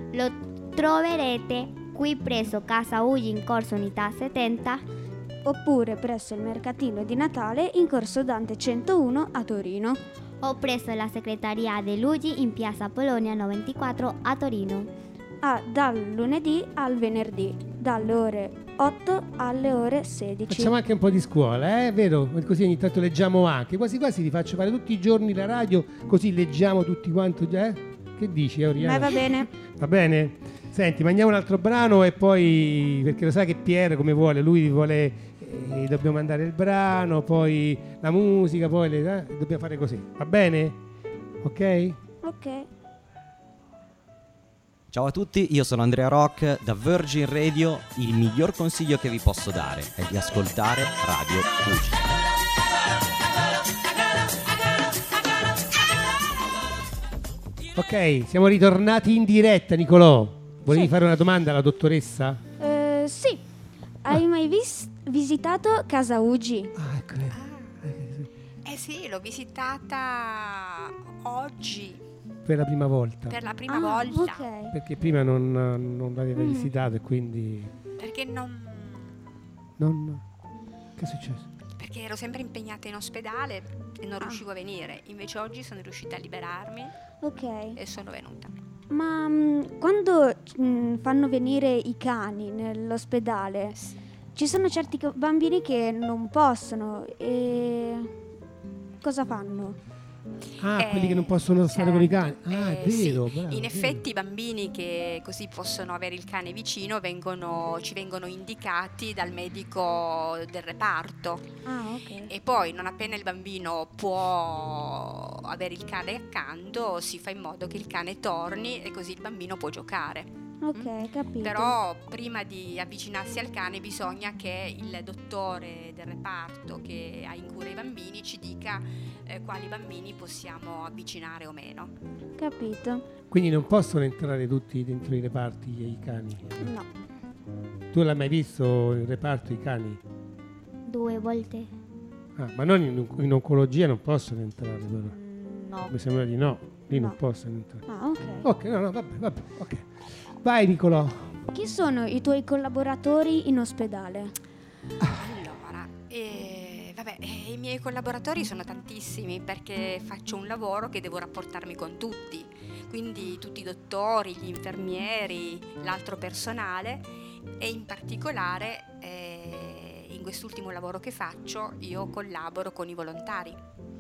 Lo troverete qui presso Casa Uggi in corso Unità 70 Oppure presso il mercatino di Natale in corso Dante 101 a Torino. o presso la segreteria di Luigi in Piazza Polonia 94 a Torino. Ah, dal lunedì al venerdì, dalle ore 8 alle ore 16. facciamo anche un po' di scuola, eh? Vero? Così ogni tanto leggiamo anche, quasi quasi ti faccio fare tutti i giorni la radio, così leggiamo tutti quanto, eh? Che dici, eh, Oriana? Ma va bene. Va bene? Senti, mandiamo un altro brano e poi, perché lo sai che Pierre come vuole, lui vuole, eh, dobbiamo mandare il brano, poi la musica, poi le, eh, dobbiamo fare così, va bene? Ok? Ok. Ciao a tutti, io sono Andrea Rock da Virgin Radio. Il miglior consiglio che vi posso dare è di ascoltare Radio Fuji. Ok, siamo ritornati in diretta, Nicolò. Volevi Sì. fare una domanda alla dottoressa? Eh, sì. Hai mai vis- visitato Casa Ugi? Ah, ecco. Eh sì, l'ho visitata oggi Per la prima volta. per la prima Ah, volta Ok. Perché prima non, non l'aveva visitato e quindi... perché non... Non... Che è successo? perché ero sempre impegnata in ospedale e Ah. non riuscivo a venire, invece oggi sono riuscita a liberarmi Ok. e sono venuta. Ma mh, quando mh, fanno venire i cani nell'ospedale, ci sono certi co- bambini che non possono e cosa fanno? Ah, Eh, quelli che non possono stare con i cani. certo. Ah, Eh, è vero. sì. bravo, In è vero. effetti i bambini che così possono avere il cane vicino vengono- ci vengono indicati dal medico del reparto Ah, ok. e poi non appena il bambino può avere il cane accanto si fa in modo che il cane torni e così il bambino può giocare. Ok, capito. mm, Però prima di avvicinarsi al cane bisogna che il dottore del reparto che ha in cura i bambini ci dica eh, quali bambini possiamo avvicinare o meno. Capito. Quindi non possono entrare tutti dentro i reparti i cani. No. Tu l'hai mai visto il reparto i cani? Due volte. Ah, ma non in, in oncologia non possono entrare però. No. Mi sembra di no, lì non No. possono entrare. Ah, ok. Ok, no, no, vabbè, vabbè, ok. Vai Nicolò. Chi sono i tuoi collaboratori in ospedale? Allora, eh, vabbè, eh, i miei collaboratori sono tantissimi perché faccio un lavoro che devo rapportarmi con tutti, quindi tutti i dottori, gli infermieri, l'altro personale e in particolare eh, in quest'ultimo lavoro che faccio io collaboro con i volontari